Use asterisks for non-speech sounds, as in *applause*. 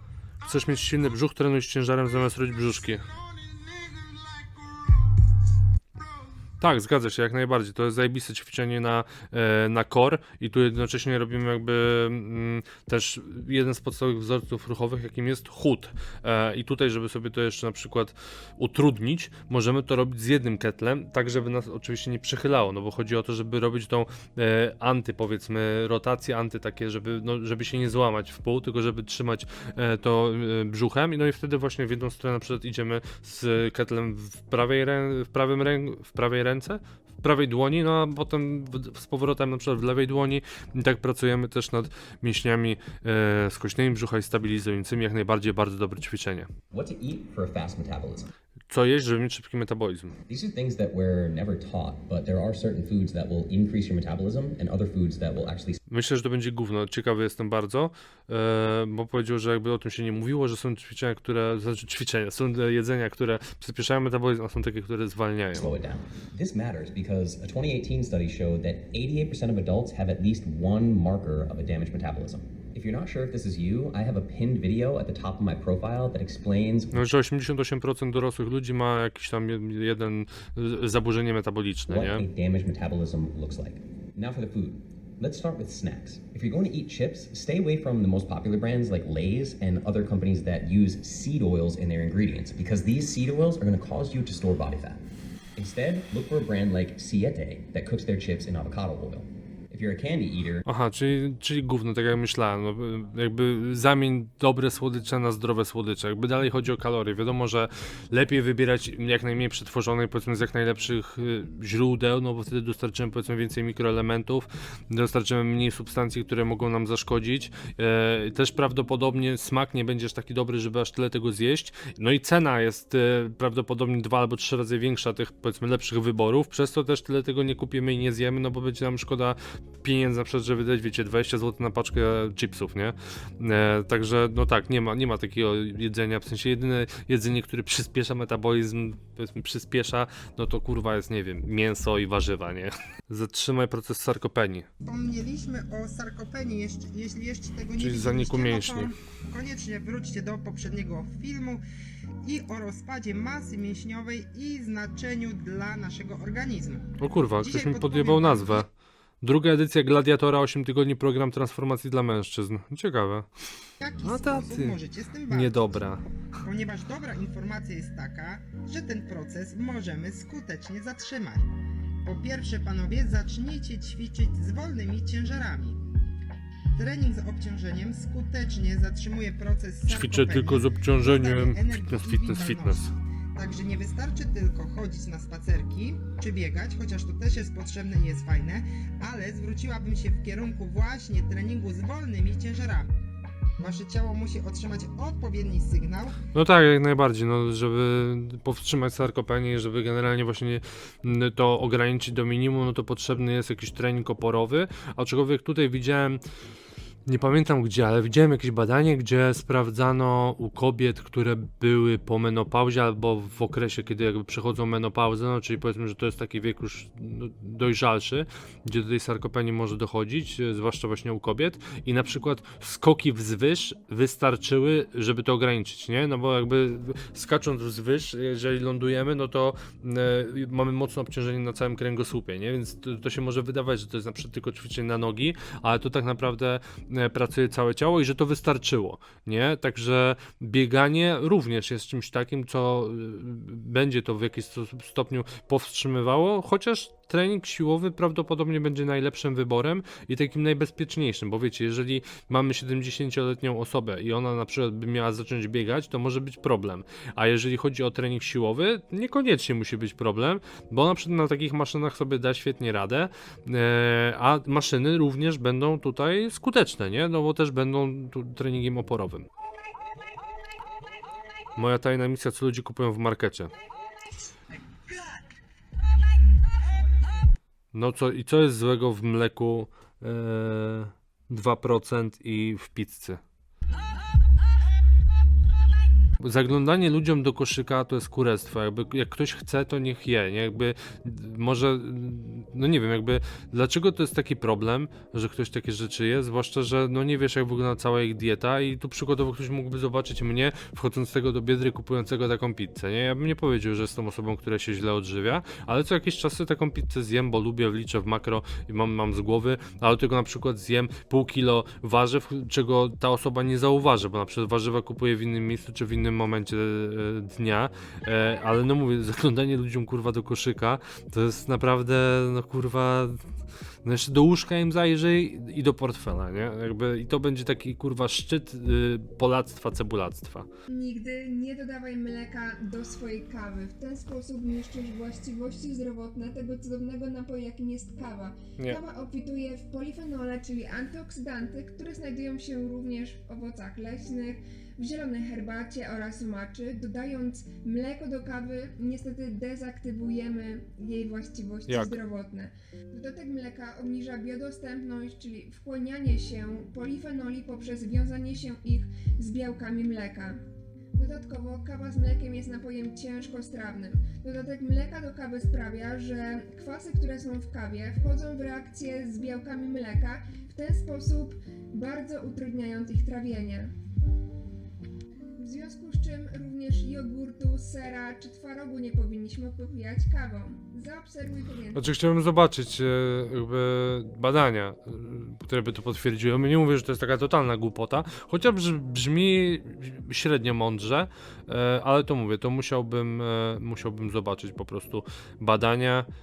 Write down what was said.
Chcesz mieć silny brzuch, trenuj z ciężarem zamiast robić brzuszki. Tak, zgadza się, jak najbardziej. To jest zajebiste ćwiczenie na, e, na core i tu jednocześnie robimy jakby mm, też jeden z podstawowych wzorców ruchowych, jakim jest chód. E, I tutaj, żeby sobie to jeszcze na przykład utrudnić, możemy to robić z jednym ketlem, tak żeby nas oczywiście nie przechylało, no bo chodzi o to, żeby robić tą e, anty, powiedzmy, rotację, anty takie, żeby, no, żeby się nie złamać w pół, tylko żeby trzymać e, to e, brzuchem i no i wtedy właśnie w jedną stronę na przykład idziemy z ketlem w prawej, w prawym rę, w prawej ręce, w prawej dłoni, no a potem z powrotem na przykład w lewej dłoni i tak pracujemy też nad mięśniami e, skośnymi brzucha i stabilizującymi, jak najbardziej bardzo dobre ćwiczenie. Co jeść, żeby mieć szybki metabolizm? These are things that we're never taught, but there are certain foods that will increase your metabolism and other foods that will actually Myślę, że to będzie gówno. Ciekawy jestem bardzo, e, bo powiedział, że jakby o tym się nie mówiło, że są ćwiczenia, które, znaczy ćwiczenia, są jedzenia, które przyspieszają metabolizm, a są takie, które zwalniają. slow it down. This matters because a 2018 study showed that 88% of adults have at least one marker of a damaged metabolism. If you're not sure if this is you, I have a pinned video at the top of my profile that explains No, że 88% dorosłych ludzi ma jakiś tam jed- jeden zaburzenie metaboliczne, what nie? a damaged metabolism looks like. Now for the food. Let's start with snacks. If you're going to eat chips, stay away from the most popular brands like Lay's and other companies that use seed oils in their ingredients because these seed oils are going to cause you to store body fat. Instead, look for a brand like Siete that cooks their chips in avocado oil. Aha, czyli, czyli gówno, tak jak myślałem. No, jakby zamień dobre słodycze na zdrowe słodycze. Jakby dalej chodzi o kalorie. Wiadomo, że lepiej wybierać jak najmniej przetworzonej, powiedzmy z jak najlepszych y, źródeł, no bo wtedy dostarczymy powiedzmy więcej mikroelementów, dostarczymy mniej substancji, które mogą nam zaszkodzić. E, też prawdopodobnie smak nie będzie aż taki dobry, żeby aż tyle tego zjeść. No i cena jest e, prawdopodobnie dwa albo trzy razy większa tych powiedzmy lepszych wyborów, przez to też tyle tego nie kupimy i nie zjemy, no bo będzie nam szkoda pieniędzy na przykład, żeby wydać, wiecie, 20 zł na paczkę chipsów, nie? E, także, no tak, nie ma, nie ma takiego jedzenia, w sensie jedyne jedzenie, które przyspiesza metabolizm, powiedzmy przyspiesza, no to kurwa jest, nie wiem, mięso i warzywa, nie? *laughs* Zatrzymaj proces sarkopenii. Wspomnieliśmy o sarkopenii, jeszcze, jeśli jeszcze tego nie Czyli zaniku widzieliście, mięśni. No to koniecznie wróćcie do poprzedniego filmu i o rozpadzie masy mięśniowej i znaczeniu dla naszego organizmu. O kurwa, ktoś mi podpowiem podjebał nazwę. Druga edycja Gladiatora 8 tygodni program transformacji dla mężczyzn. Ciekawe. W jaki No sposób tacy. możecie z tym walczyć? Niedobra. Ponieważ dobra informacja jest taka, że ten proces możemy skutecznie zatrzymać. Po pierwsze, panowie, zacznijcie ćwiczyć z wolnymi ciężarami. Trening z obciążeniem skutecznie zatrzymuje proces Ćwiczę tylko z obciążeniem. energii Fitness, i fitness, fitness. Także nie wystarczy tylko chodzić na spacerki czy biegać, chociaż to też jest potrzebne i jest fajne, ale zwróciłabym się w kierunku właśnie treningu z wolnymi ciężarami. Wasze ciało musi otrzymać odpowiedni sygnał, No tak, jak najbardziej, no, żeby powstrzymać sarkopenię, żeby generalnie właśnie mm, to ograniczyć do minimum, no to potrzebny jest jakiś trening oporowy, aczkolwiek tutaj widziałem, nie pamiętam gdzie, ale widziałem jakieś badanie, gdzie sprawdzano u kobiet, które były po menopauzie albo w okresie, kiedy jakby przechodzą menopauzę, no czyli powiedzmy, że to jest taki wiek już no, dojrzalszy, gdzie do tej sarkopenii może dochodzić, e, zwłaszcza właśnie u kobiet i na przykład skoki wzwyż wystarczyły, żeby to ograniczyć, nie? No bo jakby skacząc wzwyż, jeżeli lądujemy, no to e, mamy mocne obciążenie na całym kręgosłupie, nie? Więc to, to się może wydawać, że to jest na przykład tylko ćwiczenie na nogi, ale to tak naprawdę pracuje całe ciało i że to wystarczyło, nie? Także bieganie również jest czymś takim, co e, będzie to w jakiś stopniu powstrzymywało, chociaż trening siłowy prawdopodobnie będzie najlepszym wyborem i takim najbezpieczniejszym, bo wiecie, jeżeli mamy 70-letnią osobę i ona na przykład by miała zacząć biegać, to może być problem. A jeżeli chodzi o trening siłowy, niekoniecznie musi być problem, bo na przykład na takich maszynach sobie da świetnie radę, e, a maszyny również będą tutaj skuteczne, nie? No bo też będą treningiem oporowym. Moja tajna misja, co ludzie kupują w markecie. No co, i co jest złego w mleku e, 2% i w pizzy? Zaglądanie ludziom do koszyka to jest kurestwo. Jakby, jak ktoś chce, to niech je. Nie? Jakby, może, no nie wiem, jakby, dlaczego to jest taki problem, że ktoś takie rzeczy je, zwłaszcza, że no nie wiesz, jak wygląda cała ich dieta i tu przykładowo ktoś mógłby zobaczyć mnie, wchodzącego do biedry, kupującego taką pizzę, nie? Ja bym nie powiedział, że jestem osobą, która się źle odżywia, ale co jakiś czas sobie taką pizzę zjem, bo lubię, wliczę w makro i mam, mam z głowy, ale tego na przykład zjem pół kilo warzyw, czego ta osoba nie zauważy, bo na przykład warzywa kupuje w innym miejscu czy w innym momencie e, dnia, e, ale no mówię, zaglądanie ludziom kurwa do koszyka to jest naprawdę, no kurwa, no jeszcze do łóżka im zajrzyj i do portfela, nie? Jakby, I to będzie taki kurwa szczyt y, polactwa, cebulactwa. Nigdy nie dodawaj mleka do swojej kawy. W ten sposób niszczysz właściwości zdrowotne tego cudownego napoju, jakim jest kawa. Nie. Kawa obfituje w polifenole, czyli antyoksydanty, które znajdują się również w owocach leśnych, w zielonej herbacie oraz maczy. Dodając mleko do kawy, niestety dezaktywujemy jej właściwości Jak? zdrowotne. Dodatek mleka obniża biodostępność, czyli wchłanianie się polifenoli poprzez wiązanie się ich z białkami mleka. Dodatkowo kawa z mlekiem jest napojem ciężkostrawnym. Dodatek mleka do kawy sprawia, że kwasy, które są w kawie, wchodzą w reakcję z białkami mleka, w ten sposób bardzo utrudniając ich trawienie. Związku z czym również jogurtu, sera czy twarogu nie powinniśmy popijać kawą. Zaobserwuj pomiędzy. Znaczy chciałbym zobaczyć e, jakby badania, e, które by to potwierdziły. Nie mówię, że to jest taka totalna głupota, chociaż brz- brzmi średnio mądrze, e, ale to mówię, to musiałbym, musiałbym zobaczyć po prostu badania.